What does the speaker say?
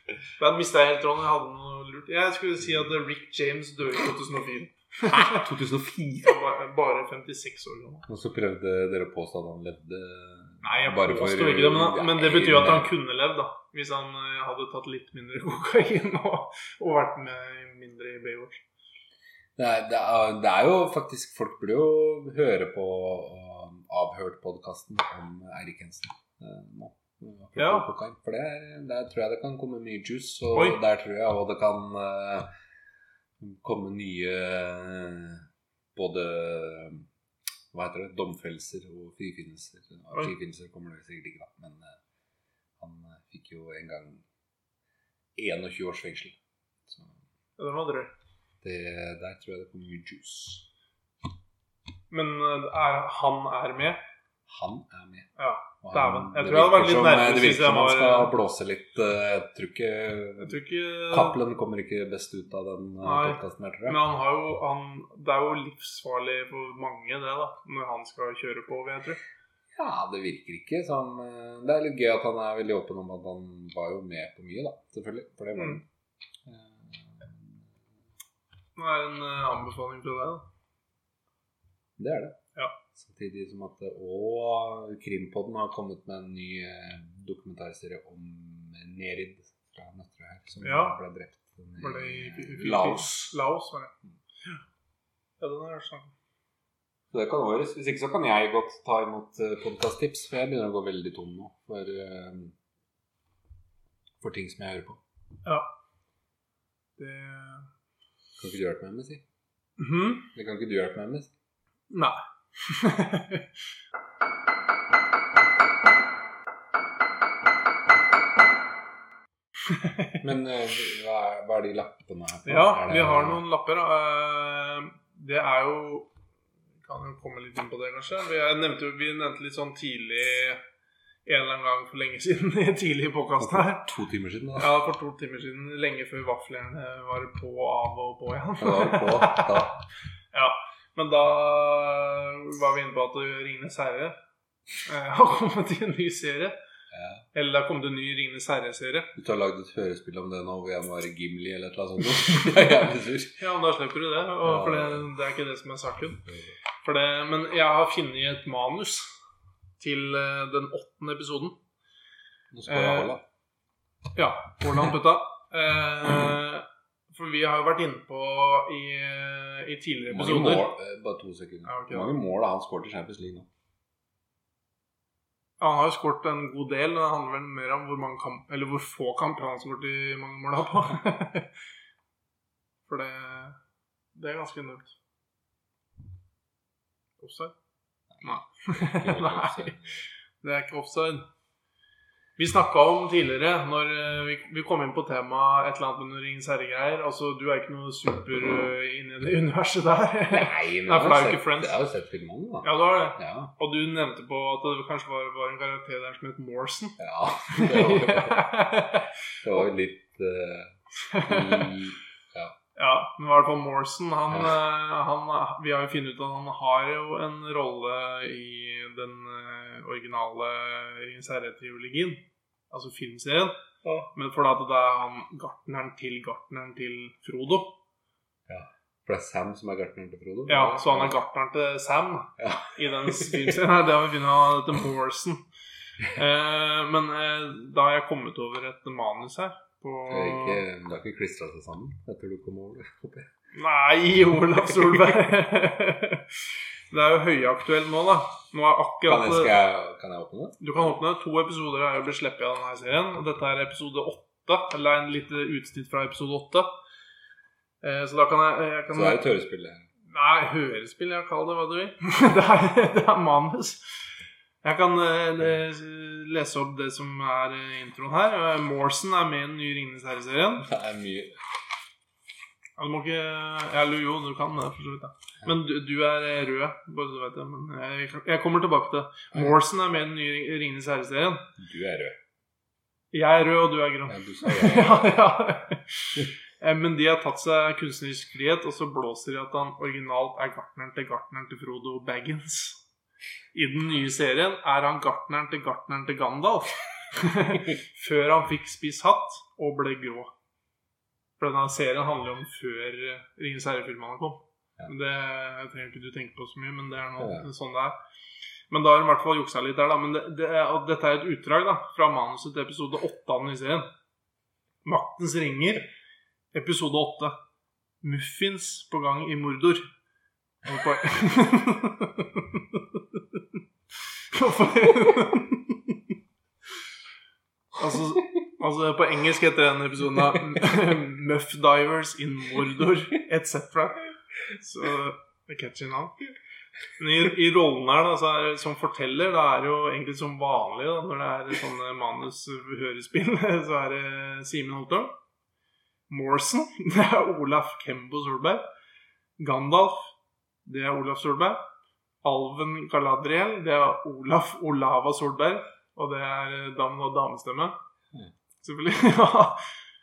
Da mista jeg helt tråden. Jeg hadde noe lurt. Jeg skulle si at Rick James døde i 2004. 2004? Han var bare 56 år gammel. Og så prøvde dere å påstå at han levde Nei, jeg Bare eh, for- påstår ikke det, men, men det betyr jo at han kunne levd, da. Hvis han eh, hadde tatt litt mindre kokain og, og vært med mindre i Baywatch. det er, det, er, det er jo faktisk Folk burde jo høre på um, Avhørt-podkasten om Eirik Hensen eh, nå. Apropos Ja. kokain. For det er, der tror jeg det kan komme mye juice, og Oi. der tror jeg også det kan eh, komme nye eh, både hva heter det, domfellelser og frifinnelser. Ja, Oi. Frifinnelser kommer det sikkert ikke, da, men eh, han eh, fikk jo en gang 21 års fengsel. Så Ja, den var drøy. det, der tror jeg det kommer mye juice. Men eh, er, han er med. Han er med. Ja, Og dæven. han- Jeg det tror jeg hadde vært virker som- litt eh, nervøs Det hvis virker som jeg han var- skal blåse litt. eh, Jeg tror Jeg ikke tror ikke Cappelen kommer ikke best ut av den Nei. podkasten her, tror jeg. Men han har jo han, Det er jo livsfarlig for mange, det, da. Når han skal kjøre på, vil jeg tro. Ja, det virker ikke som eh, Det er litt gøy at han er veldig åpen om at han var jo med på mye, da. Selvfølgelig. For det var Mm. han. Eh, Det er en eh, anbefaling fra deg, da. Det er det. Ja. Samtidig som at eh, Og Krimpodden har kommet med en ny eh, dokumentarserie om Nerid fra Nøtterøy her, som Ja. ble drept i Var det i- i- i- Laos. Laos, var det. Ja, den har jeg hørt snakk om. Så det kan gjøres. Hvis ikke så kan jeg godt ta imot podkast-tips, for jeg begynner å gå veldig tom nå for, eh, for ting som jeg hører på. Det Kan ikke du hjelpe meg med, si? Mhm. Det kan ikke du hjelpe meg med? Si? Nei. Mhm. Men eh, hva, er, hva er de lappene her for? Ja, Er det- vi har noen lapper. da. Eh, Det er jo Kan jo komme litt inn på det, kanskje. Vi er- nevnte, jo- vi nevnte litt sånn tidlig en eller annen gang for lenge siden. Tidlig i podkasten her. To timer siden, da. Ja, for to timer siden. Lenge før vaflene var på, av og på Da var det på, igjen. da. Ja, men da var vi inne på at Ringenes herre eh, har kommet i en ny serie. Eller det har kommet en ny Ringenes herre-serie. Hvis du har lagd et hørespill om det nå hvor jeg må være Gimli eller et eller annet sånt, da er jeg jævlig sur. Ja, men da slipper du det. Og for det, det er ikke det som er saken. For det, men jeg har funnet et manus til eh, den åttende episoden. Nå skal jeg Eh, holde. Ja, hvordan putta. Eh, for vi har jo vært inne på i, eh, i tidligere Mange episoder mål, eh, bare to sekunder. Ja, ok, da. Mange mål har han skåret i Champions League nå? Ja, Han har jo skåret en god del. men Det handler vel mer om hvor, mange kamp, eller hvor få kamper han har skåret i mange mål da på. For det, det er ganske enormt. Offside? Nei. Nei. Det er ikke offside. Vi snakka om tidligere, når eh, vi, vi kom inn på temaet et eller annet med Ringens herre-greier Altså, du er ikke noe super eh, inne i det universet der. Nei, men Nei, jeg for det er har jo jo ikke Friends. sett, jeg har jo sett filmene, da. Ja, du har det. Ja. Og du nevnte på at det kanskje var, var en karakter der som het Morrison. ja. Det var jo- det var jo litt eh, i- Ja, men i hvert fall Morrison han, eh, han, Vi har jo funnet ut at han har jo en rolle i den eh, originale Ringens herre-triologien. Altså filmserien. Men for at det er han gartneren til gartneren til Frodo. For det er Sam som er gartneren til Frodo? Ja, Så han er gartneren til Sam Ja. i den filmserien. Nei, det har vi funnet av dette Morrison. Eh, men eh, da har jeg kommet over et manus her. På Det er ikke, det har ikke klistra seg sammen etter du kom over det? håper jeg. Nei, Olav Solberg. det er jo høyaktuelt nå, da. Nå er Kan jeg, skal akkurat jeg, kan jeg åpne det? Du kan åpne. To episoder er jo blitt sluppet av denne serien. og Dette er episode åtte. Eller en lite utsnitt fra episode åtte. Eh, Så da kan jeg, Så jeg kan det er jo tørespill. det her. Nei, hørespill, ja. Kall det hva du vil. det, er, det er manus. Jeg kan eh, le- lese opp det som er eh, introen her. Eh, Morrison er med i den nye Ringenes herre-serien. Det er mye Ja, Du må ikke Eller jo, du kan det, for så vidt. Ja. Men du, du er eh, rød, bare så du vet det. Men jeg, jeg kommer tilbake til det. Morrison er med i den nye Ring- Ringenes herre-serien. Du er rød. Jeg er rød, og du er grønn. Ja, du sa ja. ja, ja. Eh, Men de har tatt seg kunstnerisk frihet, og så blåser de at han originalt er gartneren til gartneren til Frodo Baggins. I den nye serien er han gartneren til gartneren til Gandalf. før han fikk spiss hatt og ble grå. For denne serien handler jo om før eh, Ringenes herre-filmene kom. Men Det jeg trenger ikke du tenke på så mye, men det er nå Ja. sånn det er. Men da har de i hvert fall juksa litt der, da. Men det, det er, og dette er et utdrag da, fra manuset til episode åtte av den nye serien. Maktens ringer, episode 8. Muffins på gang i Mordor. Og på- altså, altså, på engelsk heter den episoden da Muff Divers in Mordor etc. Så det er catchy navn. Men i, i rollen her da, så er, det- som forteller, da er det jo egentlig som vanlig da, når det er sånne manus-hørespill, så er det Simen Holtøl. Morrison, det er Olaf Kembo Solberg. Gandalf, det er Olaf Solberg. Alven Galadriel, det er Olaf Olava Solberg. Og det er eh, dam og damestemme. Mm. Selvfølgelig. ja.